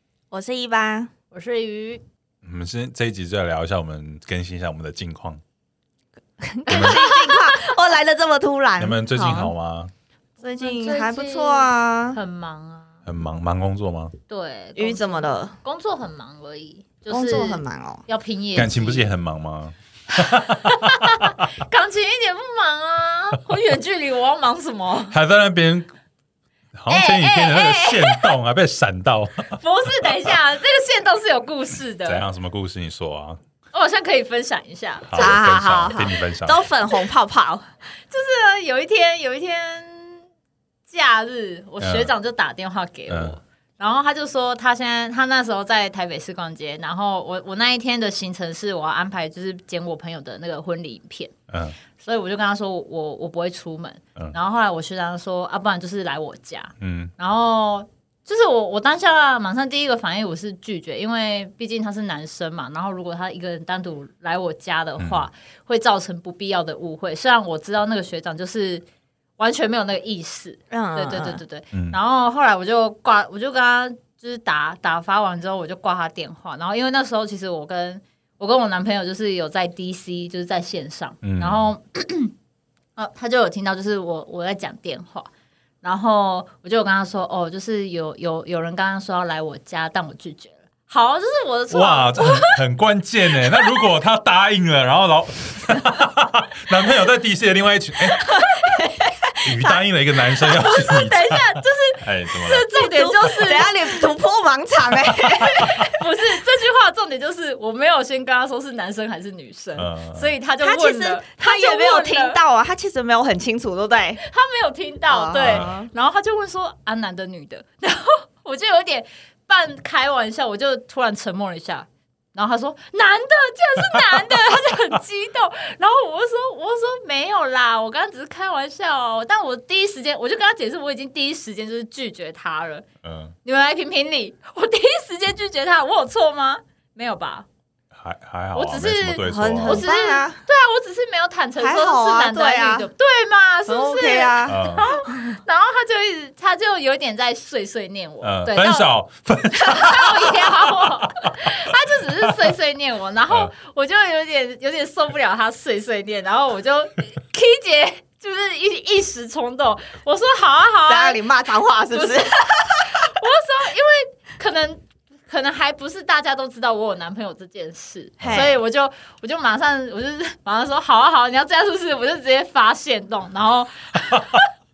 我是一 八，我是鱼，我们先这一集就来聊一下，我们更新一下我们的近况。更新近况，我来的这么突然。你们最近好？吗？最近还不错啊。很忙啊，很忙忙工作吗？对，鱼工怎么了？工作很忙而已，就是工作很，忙哦。要拼业绩感情不是也很忙吗？？感情一点不忙啊， 我远距离我要忙什么 还在那边，好像前几天的那个线动啊还被闪到，不是，等一下，这个线都是有故事怎的，样？什么故事？你说啊？我好像可以分享一下。好，好好好我分享，好听你分享。都粉红泡泡，就是呢有一天，有一天假日，我嗯学长就打电话给我。嗯然后他就说，他现在他那时候在台北市逛街，然后我我那一天的行程是我要安排就是剪我朋友的那个婚礼影片，嗯所以我就跟他说我我不会出门，嗯然后后来我学长说啊，不然就是来我家，嗯然后就是我我当下马上第一个反应我是拒绝，因为毕竟他是男生嘛，然后如果他一个人单独来我家的话，会造成不必要的误会。虽然我知道那个学长就是完全没有那个意识，嗯，对对对对对，嗯，然后后来我就挂，我就跟他就是打打发完之后，我就挂他电话。然后因为那时候其实我跟我跟我男朋友就是有在 DC，就是在线上，嗯然后 哦、他就有听到就是我我在讲电话，然后我就有跟他说哦，就是有有有人刚刚说要来我家，但我拒绝了。好，这是我的错。哇，这很很关键呢。那如果他答应了，然后老 男朋友在 DC 的另外一群，哎、鱼答应了一个男生要去你家，等 一下，就是哎，怎么了？重点就是等一下你突破盲场哎。不是这句话的重点就是我没有先跟他说是男生还是女生，嗯所以他 就他其问实了，他就也没有问听了到啊，他其实没有很清楚，对不对？他没有听到，哦对，然后他就问说啊，男的女的， 然后我就有点半开玩笑，我就突然沉默了一下，然后他说男的，竟然是男的， 他就很激动，然后我就说我就说没有啦，我刚刚只是开玩笑哦，但我第一时间我就跟他解释，我已经第一时间就是拒绝他了，嗯，你们来评评理，我第一时间拒绝他，我有错吗？没有吧？还还好、啊，我只是没什么对错、很啊我很只是棒啊，对啊，我只是没有坦诚说还好啊是男的还是女的，对对嘛？是很不是 OK 啊。嗯然后他就一直，他就有点在碎碎念我，嗯，对，分到手，分靠腰，他就只是碎碎念我，然后我就有点有点受不了他碎碎念，然后我就 K 姐就是一一时冲动，我说好啊好 等一啊，下我就你骂脏话是不是？说因为可能。可能还不是大家都知道我有男朋友这件事，嘿所以我就我就马上我就马上说好啊好啊，你要这样是不是？我就直接发现动，然后